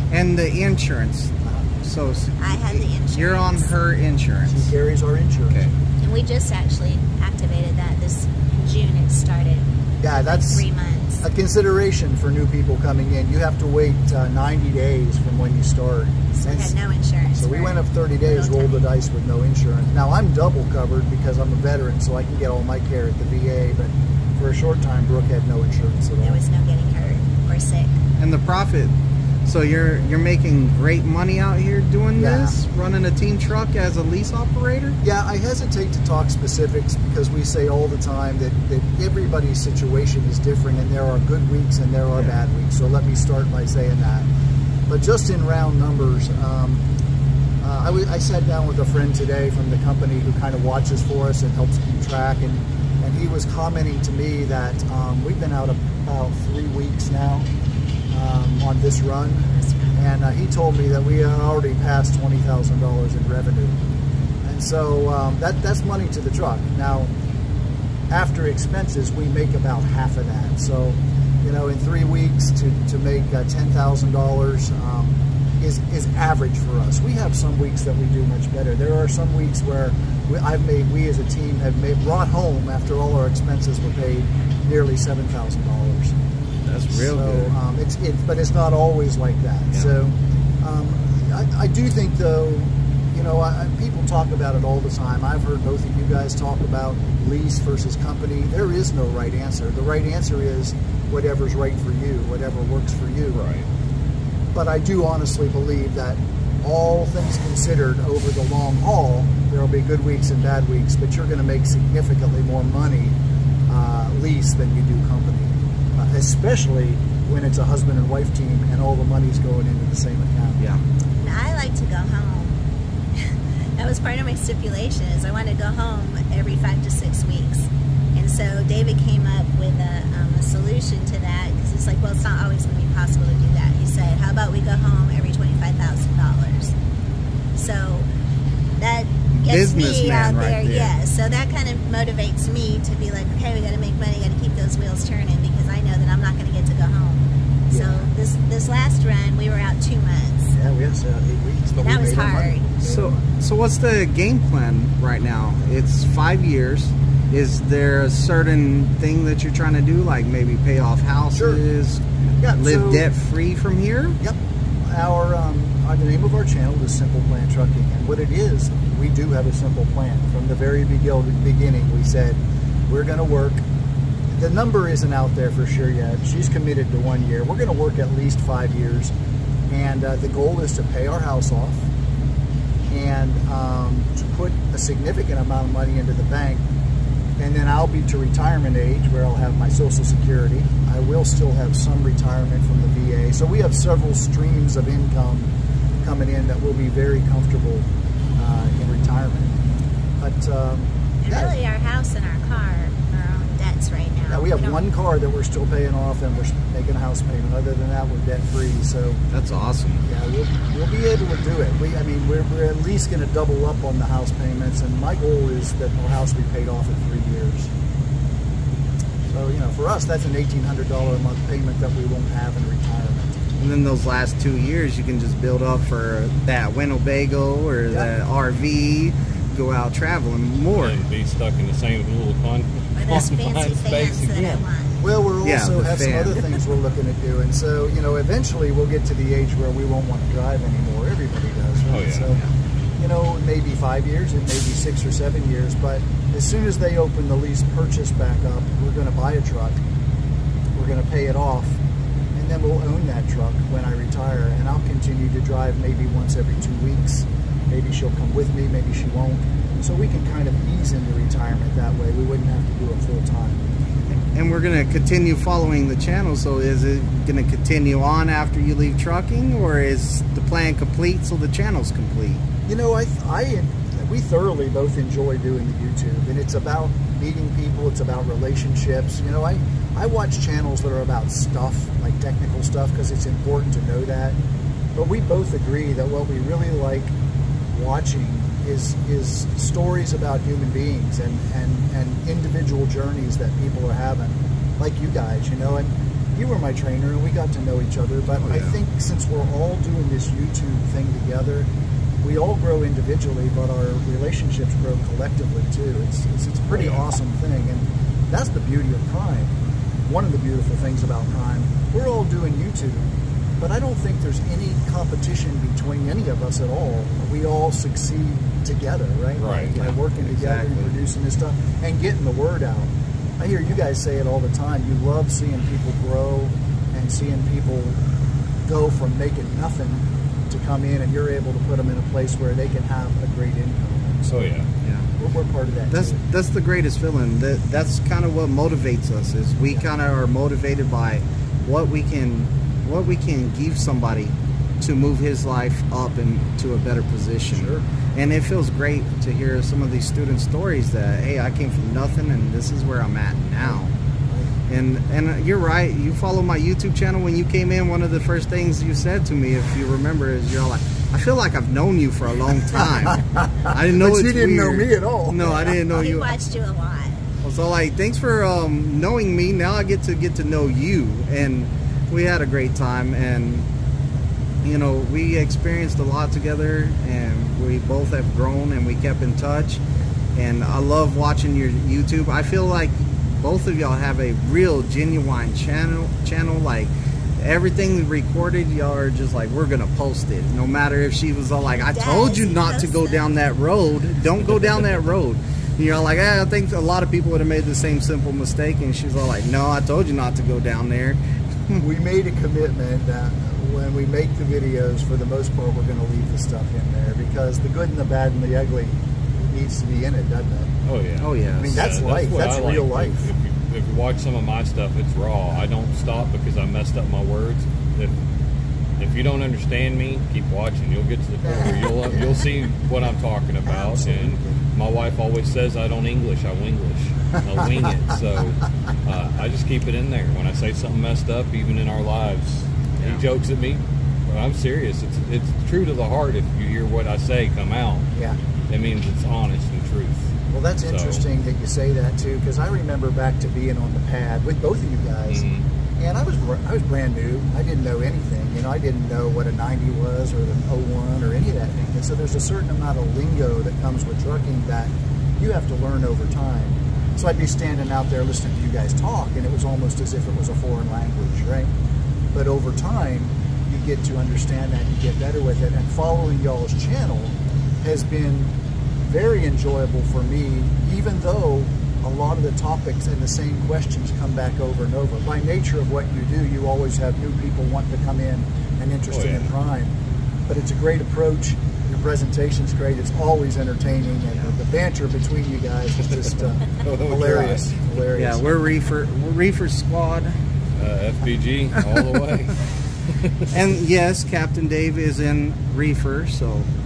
And the insurance. So s- I had the insurance. You're on her insurance. She insurance. carries our insurance. Okay. And we just actually activated that this in June. It started Yeah, that's three months. A consideration for new people coming in. You have to wait uh, 90 days from when you start. So we had no insurance. So we went up 30 days, little rolled the dice with no insurance. Now I'm double covered because I'm a veteran, so I can get all my care at the VA. But for a short time, Brooke had no insurance at all. There was no getting hurt or sick. And the profit. So you're you're making great money out here doing Yeah. this, running a team truck as a lease operator. Yeah, I hesitate to talk specifics because we say all the time that, that everybody's situation is different and there are good weeks and there are Yeah. bad weeks. So let me start by saying that. But just in round numbers, um, uh, I, w- I sat down with a friend today from the company who kind of watches for us and helps keep track, and, and he was commenting to me that um, we've been out about three weeks now um, on this run, and uh, he told me that we had already passed twenty thousand dollars in revenue, and so um, that that's money to the truck. Now, after expenses, we make about half of that. So, you know, in three weeks to, to make uh, ten thousand dollars um, is is average for us. We have some weeks that we do much better. There are some weeks where we, I've made we as a team have made brought home after all our expenses were paid nearly seven thousand dollars. That's real so, good. Um, it's it, but it's not always like that. Yeah. So, um, I, I do think though, you know, I, people talk about it all the time. I've heard both of you guys talk about lease versus company. There is no right answer. The right answer is whatever's right for you, whatever works for you. Right. But I do honestly believe that all things considered over the long haul, there will be good weeks and bad weeks, but you're going to make significantly more money uh, lease than you do company, especially when it's a husband and wife team and all the money's going into the same account. Yeah. And I like to go home. that was part of my stipulation is I want to go home every five to six weeks. And so David came up with a, um, a solution to that because it's like, well, it's not always going to be possible to do that. He said, how about we go home every $25,000? So that gets me out right there, there. yes. So that kind of motivates me to be like, okay, we got to make money, got to keep those wheels turning because I know that I'm not going to get to go home. So this this last run, we were out two months. Yeah, we have uh, eight weeks, but That we was made our money. hard. So so what's the game plan right now? It's five years. Is there a certain thing that you're trying to do, like maybe pay off houses, sure. Yeah, live so- debt free from here? Yep. Our, um, our the name of our channel is Simple Plan Trucking, and what it is, we do have a simple plan. From the very beginning, we said we're going to work. The number isn't out there for sure yet. She's committed to one year. We're going to work at least five years, and uh, the goal is to pay our house off and um, to put a significant amount of money into the bank. And then I'll be to retirement age where I'll have my Social Security. I will still have some retirement from the VA. So we have several streams of income coming in that will be very comfortable uh, in retirement. But um, really, our house and our car are our own debts right now. yeah, we have don't- one car that we're still paying off and we're making a house payment. Other than that, we're debt free. So That's awesome. yeah, we'll, we'll be able to do it. We, I mean, we're, we're at least going to double up on the house payments, and my goal is that the house be paid off in three years. So, you know, for us, that's an $1,800 a month payment that we won't have in retirement. And then those last two years, you can just build up for that Winnebago or Yeah. the RV, go out traveling more. And be stuck in the same little con- Or those fancy confined fans space that I again. want. Well, we're Yeah, also the have some other things we're looking at doing. So, you know, eventually we'll get to the age where we won't want to drive anymore. Everybody does, right? Oh, yeah. So, you know, maybe five years, it may be six or seven years, but as soon as they open the lease purchase back up, we're going to buy a truck, we're going to pay it off, and then we'll own that truck when I retire, and I'll continue to drive maybe once every two weeks. Maybe she'll come with me, maybe she won't. So we can kind of ease into retirement that way. We wouldn't have to do it full time. And we're going to continue following the channel. So is it going to continue on after you leave trucking, or is the plan complete so the channel's complete? You know, I, I, we thoroughly both enjoy doing the YouTube, and it's about meeting people. It's about relationships. You know, I, I watch channels that are about stuff, like technical stuff, because it's important to know that. But we both agree that what we really like watching is is stories about human beings and, and, and individual journeys that people are having, like you guys, you know. And you were my trainer, and we got to know each other. But Oh, I think since we're all doing this YouTube thing together, we all grow individually, but our relationships grow collectively too. It's it's, it's a pretty Oh, yeah. awesome thing, and that's the beauty of Prime. One of the beautiful things about Prime, we're all doing YouTube, but I don't think there's any competition between any of us at all. We all succeed together, right? Right. By working together and producing this stuff and getting the word out. I hear you guys say it all the time. You love seeing people grow and seeing people go from making nothing to come in and you're able to put them in a place where they can have a great income. So yeah. Yeah. We're, we're part of that. That's too. that's the greatest feeling. That that's kind of what motivates us. Is we kind of are motivated by what we can what we can give somebody to move his life up into a better position. Sure. And it feels great to hear some of these student stories that hey, I came from nothing and this is where I'm at now. And and you're right. You follow my YouTube channel. When you came in, one of the first things you said to me, if you remember, is you're like, I feel like I've known you for a long time. I didn't know But you didn't know me at all. No, I didn't know he you. watched you a lot. So like, thanks for um, knowing me. Now I get to get to know you, and we had a great time. And you know, we experienced a lot together, and we both have grown, and we kept in touch. And I love watching your YouTube. I feel like both of y'all have a real genuine channel. Channel like everything we recorded, y'all are just like we're gonna post it. No matter if she was all like, "I He told you not to go down that road. Don't go down that road." You're all like, eh, I think a lot of people would have made the same simple mistake. And she's all like, No, I told you not to go down there. we made a commitment that when we make the videos, for the most part, we're going to leave the stuff in there because the good and the bad and the ugly needs to be in it, doesn't it? Oh yeah. Oh yeah. I mean, that's life. what That's real like. life. If, if, you, if you watch some of my stuff, it's raw. I don't stop because I messed up my words. If if you don't understand me, keep watching. You'll get to the point where you'll you'll see what I'm talking about. And my wife always says I don't English. I winglish. I wing it. So uh, I just keep it in there. When I say something messed up, even in our lives, Yeah. he jokes at me. But I'm serious. It's it's true to the heart. If you hear what I say come out, Yeah. it means it's honest and truth. Well, that's So- interesting that you say that too, because I remember back to being on the pad with both of you guys, Mhm. and I was I was brand new. I didn't know anything. You know, I didn't know what a 90 was or an 01 or any of that thing. And so there's a certain amount of lingo that comes with trucking that you have to learn over time. So I'd be standing out there listening to you guys talk, and it was almost as if it was a foreign language, right? But over time, you get to understand that, you get better with it, and following y'all's channel has been very enjoyable for me, even though a lot of the topics and the same questions come back over and over. By nature of what you do, you always have new people want to come in and oh, interested Oh, yeah. in Prime. But it's a great approach. Your presentation's great. It's always entertaining, and the, the banter between you guys is just uh, Oh, hilarious. Hilarious. Yeah, we're reefer we're reefer squad. Uh, FBG all the way. And yes, Captain Dave is in reefer, so